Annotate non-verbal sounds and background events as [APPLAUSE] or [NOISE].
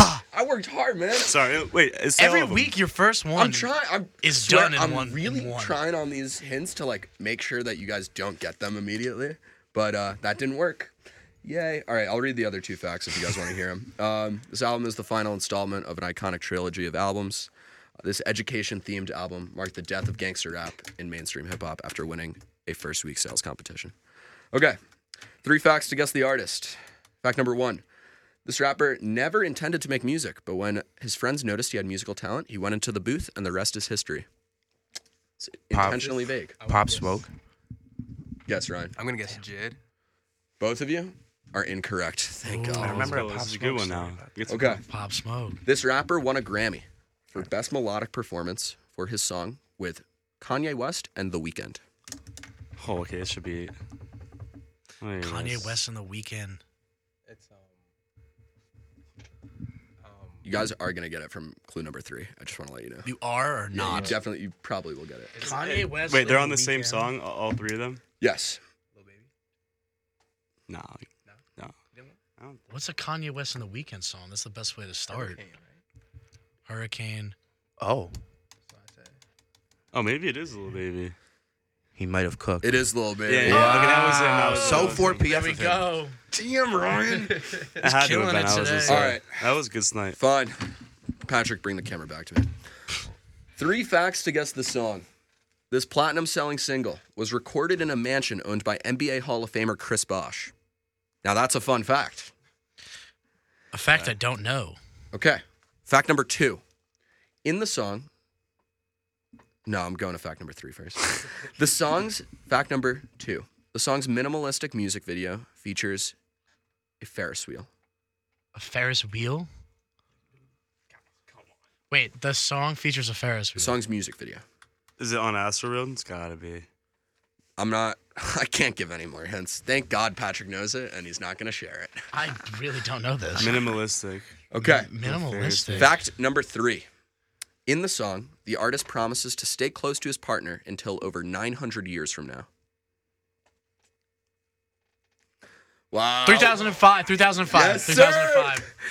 I worked hard, man. Sorry, uh, wait. It's [LAUGHS] all Every of 'em. week, your first one. I'm trying. I'm It's swear, done in I'm one- really in one. trying on these hints to like make sure that you guys don't get them immediately, but uh, that didn't work. Yay! All right, I'll read the other two facts if you guys want to hear them. [LAUGHS] Um, this album is the final installment of an iconic trilogy of albums. This education-themed album marked the death of gangster rap in mainstream hip hop after winning a first-week sales competition. Okay, three facts to guess the artist. Fact number one: this rapper never intended to make music, but when his friends noticed he had musical talent, he went into the booth, and the rest is history. It's Pop. intentionally vague. Pop Smoke. Yes, Ryan. I'm gonna guess Jid. Both of you are incorrect. Thank Oh, God. remember a this Pop is a good Smoke one story now. It's Okay. Pop Smoke. This rapper won a Grammy for best melodic performance for his song with Kanye West and The Weeknd. Oh, okay. It should be. Wait, Kanye yes. West and The Weeknd. It's um. You guys are gonna get it from clue number three. I just want to let you know. You are or Yeah, you not? definitely, you probably will get it. Kanye West. Wait, they're and on the same Weeknd. song, all- all three of them. Yes. Nah, What's a Kanye West and The Weeknd song? That's the best way to start. Hurricane. Oh, Oh, maybe it is a little baby. he might have cooked. It is Lil Baby. Yeah, yeah. Look, that was him. That was so that was 4 him. p.m. There we go. Damn, Ryan. It had to have killing been. it I was today. just All saying. right. That was a good snipe. Fine. Patrick, bring the camera back to me. Three facts to guess the song. This platinum selling single was recorded in a mansion owned by NBA Hall of Famer Chris Bosh. Now that's a fun fact. A fact I don't know. Okay. Fact number two. In the song. No, I'm going to fact number three first. the song's fact number two. The song's minimalistic music video features a Ferris wheel. A Ferris wheel. Wait, the song features a Ferris The wheel. song's music video. Is it on Astro Road? It's gotta be. I'm not. [LAUGHS] I can't give any more hints. Thank God Patrick knows it, and he's not going to share [LAUGHS] it. I really don't know this. Minimalistic. Okay. Minimalistic. Fact number three. In the song, the artist promises to stay close to his partner until over 900 years from now. Wow. 3005, 3005, Yes, sir. 3005.